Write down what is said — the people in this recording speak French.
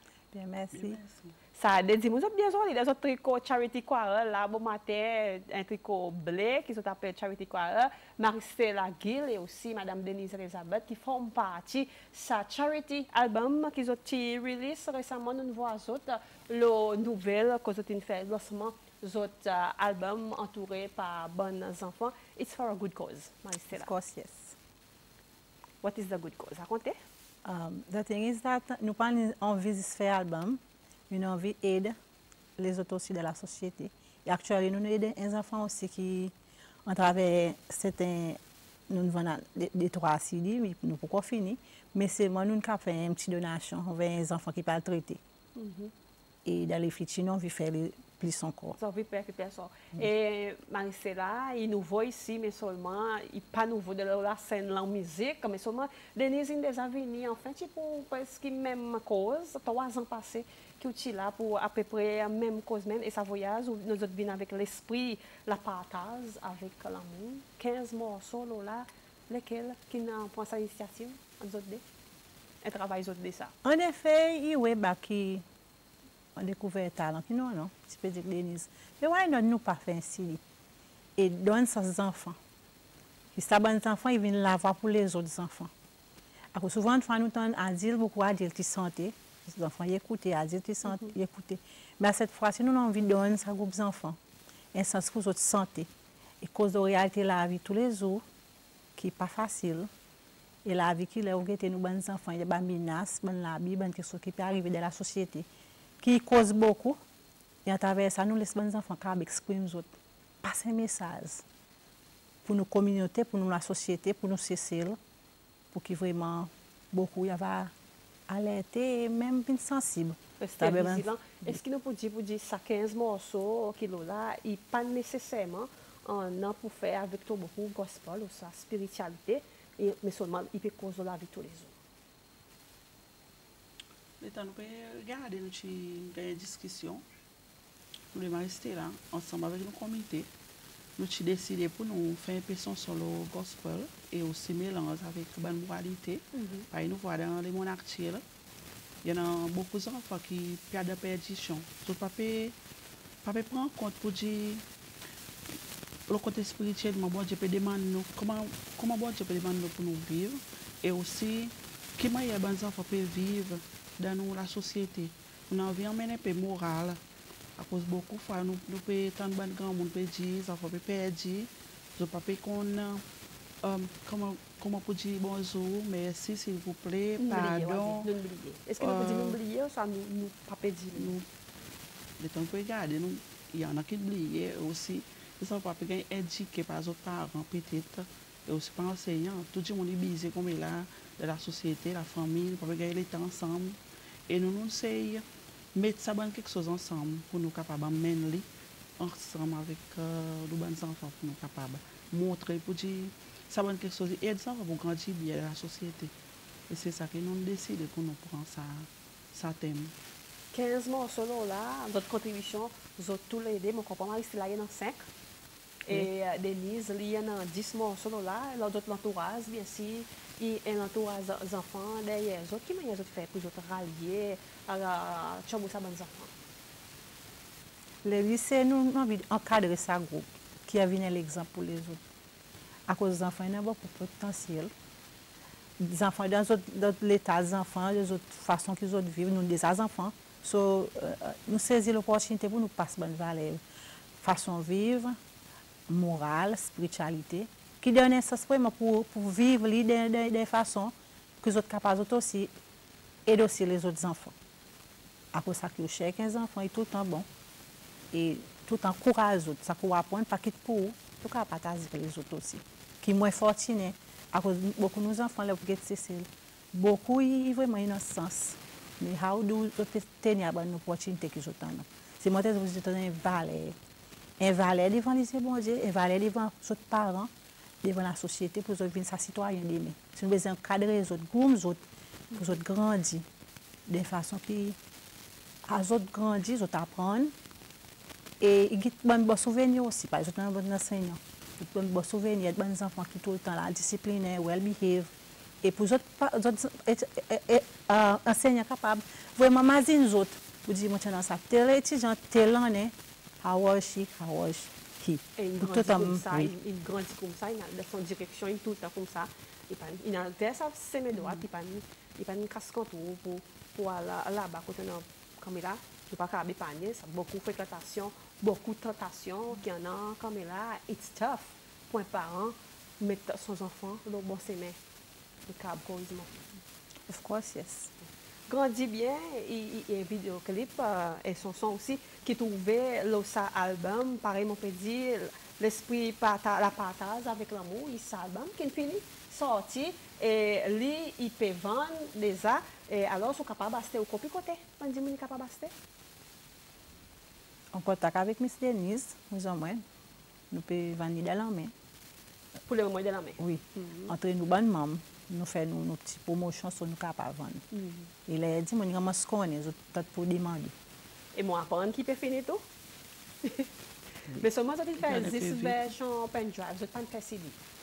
Bien, merci. Bien, merci. Ça a des bien joli. Les autres tricots Charity Choir, là, bon matin, un tricot bleu qui s'appelle Charity Choir. Marie-Stella Gill et aussi Madame Denise Elizabeth qui font partie de sa Charity album qu'ils ont release récemment. Nous voyons autres, le nouvel qu'ils ont fait lancement autres uh, album entouré par bons enfants. It's for a good cause, Marie-Stella. Of course, yes. What is the good cause? Racontez. Um, the thing is that nous pas envie de faire album une envie d'aide les autres aussi de la société. Et actuellement, nous aidons les enfants aussi qui, à travers certains, nous vendons des, des trois CD, mais nous pouvons finir. Mais c'est moi, nous avons fait une petite donation envers les enfants qui parlent traité. Mm -hmm. Et dans les futurs, nous avons fait plus encore. Veut faire ça. Et Maricela, il nous voit ici, mais seulement, il n'est pas nouveau de la scène, la musique, mais seulement, Denise, il des avenirs, en fait, pour presque même cause, trois ans passés, qui est là pour à peu près la même cause même, et ça voyage, où nous autres avec l'esprit, la partage, avec l'amour. 15 morceaux là, lesquels qui n'ont pas sa initiative, en autres un travail de ça. En effet, il y a ont découvert le talent, non, non, tu peux dire Denise. Mais why not nous pas faire ainsi et donne ça aux enfants. Et ça, les enfants, ils viennent l'avoir pour les autres enfants. Alors, souvent, nous avons dire beaucoup à dire qui santé, les enfants écoutent, les adultes ils écoutent. Mais cette fois-ci, nous avons envie de donner à groupe d'enfants un sens pour votre santé. Et cause de la réalité la vie tous les jours, qui n'est pas facile, et la vie qui est où nous bonnes enfants, il y a des menaces, la vie, des choses qui peuvent arriver dans la société, qui cause beaucoup. Et à travers ça, nous laissons les enfants capables d'exprimer nous autres. Passer un message pour nos communautés, pour nous, la société, pour nos cécile, pour qu'ils vraiment beaucoup y avoir alerté et même bien sensible. Est-ce qu'il nous peut dire, pour dire ça 15 morceaux qu'il là, il pas nécessairement en an pour faire avec tout beaucoup gospel ou sa spiritualité, mais seulement il peut causer la vie tous les autres. Então, nous pouvons regarder une discussion. Nous devons rester là, ensemble avec nos comités. Nous avons décidé pour nous faire une personne sur le gospel et aussi mélange avec la moralité. Mm nous voir dans les actuels, il y a beaucoup d'enfants qui perdent la perdition. Donc, papa, papa prend en compte pour dire le côté spirituel, bon Dieu peut demander nous, comment, comment bon Dieu peut demander nous pour nous vivre et aussi comment les enfants peuvent vivre dan nou la sosyete. Nou nan vi anmenen pe moral, akos bokou fwa nou, nou pe tan ban gran moun pe di, zafwa pe perdi, zo pa pe kon, um, koman, koman pou di bonjou, mersi, sil vouple, pardon. Eske nou pou di nou mbliye ou sa nou pa pe di nou? Detan pou e gade, nou yon akil mbliye osi, zafwa pa pe gen edike pa zo paran petet, e osi pa anseyan, tout di moun li bize kome la, de la société, la famille, pour gagner les temps ensemble. Et nous, nous essayons mettre ça quelque chose ensemble pour nous capables de mener ensemble avec euh, les enfants pour nous capables montrer pour dire ça va quelque chose. Aide ça pour grandir bien la société. Et c'est ça que nous décidons pour nous prendre ça ça thème. 15 morceaux là votre contribution vous avez tous les deux mon copain ici là il y en a 5 et euh, Denise il y en a 10 morceaux là l'autre l'entourage bien sûr E, ki enantou a zanfan deye zot, ki manye zot fè pou zot ralye a tchobou sa ban zanfan? Le lise nou nan bi ankadre sa group ki avine l'exemple pou le zot. A kouz zanfan nan bo pou potansyel. Zanfan, dan zot l'etat zanfan, zot fason ki zot viv, nou de sa zanfan. So, euh, nou sezi l'oportunite pou nou pas ban vale fason viv, moral, spiritualite. Qui donne un sens pour, pour vivre de, façons que les autres capables aussi aider aussi les autres enfants. Après ça, que cher 15 enfants, et tout le temps bon. Et tout le temps courageux. Ça qu'on apprendre, pas quitte pour eux. Tout cas, partager avec les autres aussi. Qui moins fortunés. À cause beaucoup de nos enfants, là, pour Cécile. Beaucoup, ils vraiment innocence. Mais how do you tenir une opportunité qu'ils ont C'est moi, je vous un valet. Un valet devant les bon Dieu, un valet devant ses parents, devant la société pour devenir sa citoyen d'aimer. Si nous besoin encadrer les autres, grouper les autres, pour autres grandir de façon qui les autres grandir, les autres apprendre. Et il y a de bons souvenirs aussi, par exemple, un bon enseignant. Il y a bons y a des enfants qui tout le temps là, disciplinés, well behaved. Et pour les autres enseignants capables, vraiment, maser les autres, pour dire, maintenant, ça, tel étudiant, tel année, how was she, how was he. Et il grandit comme ça, il grandit comme ça, il a de son direction, il tout temps comme ça. Il a des ça, c'est mes doigts, il n'y a pas de casque pour pour aller là-bas, côté dans la caméra. Je pas qu'à panier, ça beaucoup de fréquentation, beaucoup de tentation, qu'il y en a comme là, it's tough pour un parent mettre son enfant dans le bon chemin. Le heureusement. Of course, yes. Grandit bien, il y a un vidéoclip euh, et son son aussi qui est trouvé l'Osa album, pareil, mon peut dire, l'esprit, la partage avec l'amour, il album qui finit sorti et lui, il peut vendre déjà et alors, sont capables d'acheter au copie côté. On dit est capable d'acheter. En contact avec Miss Denise, nous en moins, nous pouvons vendre dans la main. Pour le moment, de la main? Oui. Mm -hmm. Entre nous, bonnes membres, nou fè nou nou pti promosyon sou nou kap avan. Mm -hmm. E la yè di, moun yon mas konen, zot tot pou demande. E moun apan ki pe fè neto? Mè souman zot yon fè zisbe chan pen drive, zot pan fè CD?